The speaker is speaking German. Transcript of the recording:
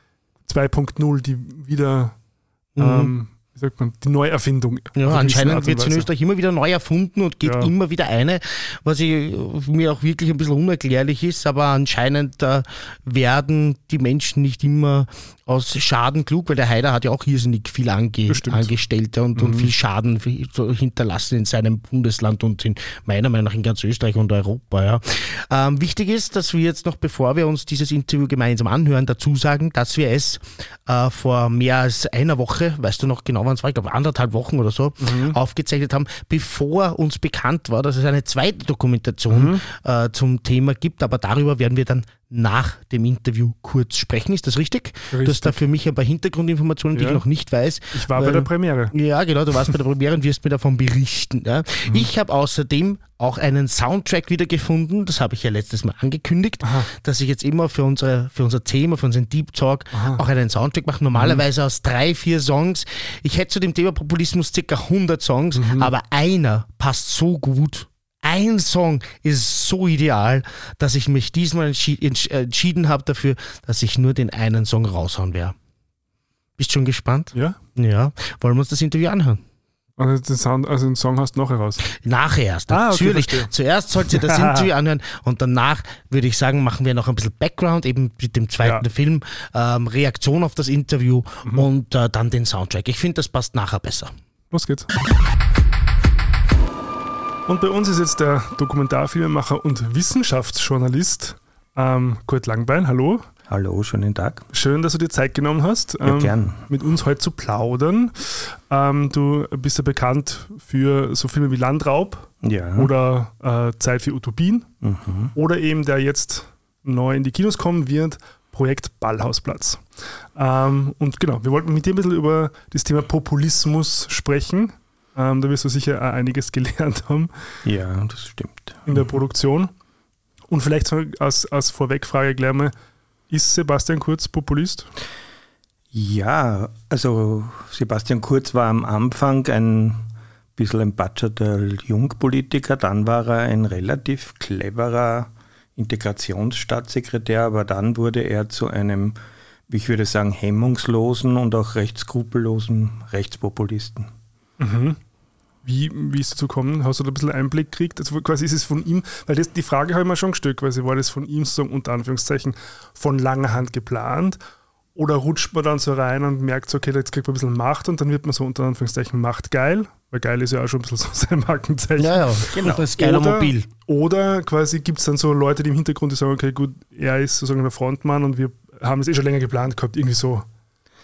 2.0, die wieder, Mhm. ähm, wie sagt man, die Neuerfindung. Ja, anscheinend wird es in. Österreich immer wieder neu erfunden und geht Ja. immer wieder eine, was ich, mir auch wirklich ein bisschen unerklärlich ist, aber anscheinend äh, werden die Menschen nicht immer aus Schaden klug, weil der Heider hat ja auch irrsinnig viel ange. Angestellte und, und viel Schaden hinterlassen in seinem Bundesland und in meiner Meinung nach in ganz Österreich und Europa. Ja. Ähm, wichtig ist, dass wir jetzt noch, bevor wir uns dieses Interview gemeinsam anhören, dazu sagen, dass wir es äh, vor mehr als einer Woche, weißt du noch genau, wann es war, ich glaube anderthalb Wochen oder so, aufgezeichnet haben, bevor uns bekannt war, dass es eine zweite Dokumentation äh, zum Thema gibt. Aber darüber werden wir dann nach dem Interview kurz sprechen. Ist das richtig? Du hast Richtig. da für mich ein paar Hintergrundinformationen, die Ja. ich noch nicht weiß. Ich war bei weil- der Premiere. ja, genau, du warst bei der Premiere und wirst mir davon berichten. Ja. Mhm. Ich habe außerdem auch einen Soundtrack wieder gefunden, das habe ich ja letztes Mal angekündigt, dass ich jetzt immer für, unsere, für unser Thema, für unseren Deep Talk auch einen Soundtrack mache, normalerweise aus drei, vier Songs. Ich hätte zu dem Thema Populismus circa 100 Songs, Mhm. aber einer passt so gut. Ein Song ist so ideal, dass ich mich diesmal entschi entsch entschieden habe dafür, dass ich nur den einen Song raushauen werde. Bist schon gespannt? Ja? Ja. Wollen wir uns das Interview anhören? Also den, Sound, also den Song hast du nachher raus. Nachher erst, Ah, okay, natürlich. verstehe. Zuerst sollt ihr das Interview anhören und danach würde ich sagen, machen wir noch ein bisschen Background, eben mit dem zweiten Ja. Film, ähm, Reaktion auf das Interview Mhm. und äh, dann den Soundtrack. Ich finde, das passt nachher besser. Los geht's. Und bei uns ist jetzt der Dokumentarfilmemacher und Wissenschaftsjournalist ähm, Kurt Langbein. Hallo. Hallo, schönen Tag. Schön, dass du dir Zeit genommen hast, Ja, ähm, gern. mit uns heute zu plaudern. Ähm, du bist ja bekannt für so Filme wie Landraub Ja. oder äh, Zeit für Utopien Mhm. oder eben der jetzt neu in die Kinos kommen wird, Projekt Ballhausplatz. Ähm, und genau, wir wollten mit dir ein bisschen über das Thema Populismus sprechen. Ähm, da wirst du sicher auch einiges gelernt haben ja, das stimmt. in der Produktion. Und vielleicht als, als Vorwegfrage gleich mal, ist Sebastian Kurz Populist? Ja, also Sebastian Kurz war am Anfang ein bisschen ein batscherter Jungpolitiker, dann war er ein relativ cleverer Integrationsstaatssekretär, aber dann wurde er zu einem, wie ich würde sagen, hemmungslosen und auch recht skrupellosen Rechtspopulisten. Wie, wie ist dazu gekommen? Hast du da ein bisschen Einblick gekriegt? Also quasi ist es von ihm, weil das, die Frage habe ich mir schon gestellt, quasi war das von ihm so unter Anführungszeichen von langer Hand geplant oder rutscht man dann so rein und merkt so, okay, jetzt kriegt man ein bisschen Macht und dann wird man so unter Anführungszeichen Macht geil, weil geil ist ja auch schon ein bisschen so sein Markenzeichen. ja, genau. Das ist geiler oder, Mobil. Oder quasi gibt es dann so Leute, die im Hintergrund die sagen, okay, gut, er ist sozusagen der Frontmann und wir haben es eh schon länger geplant gehabt, irgendwie so.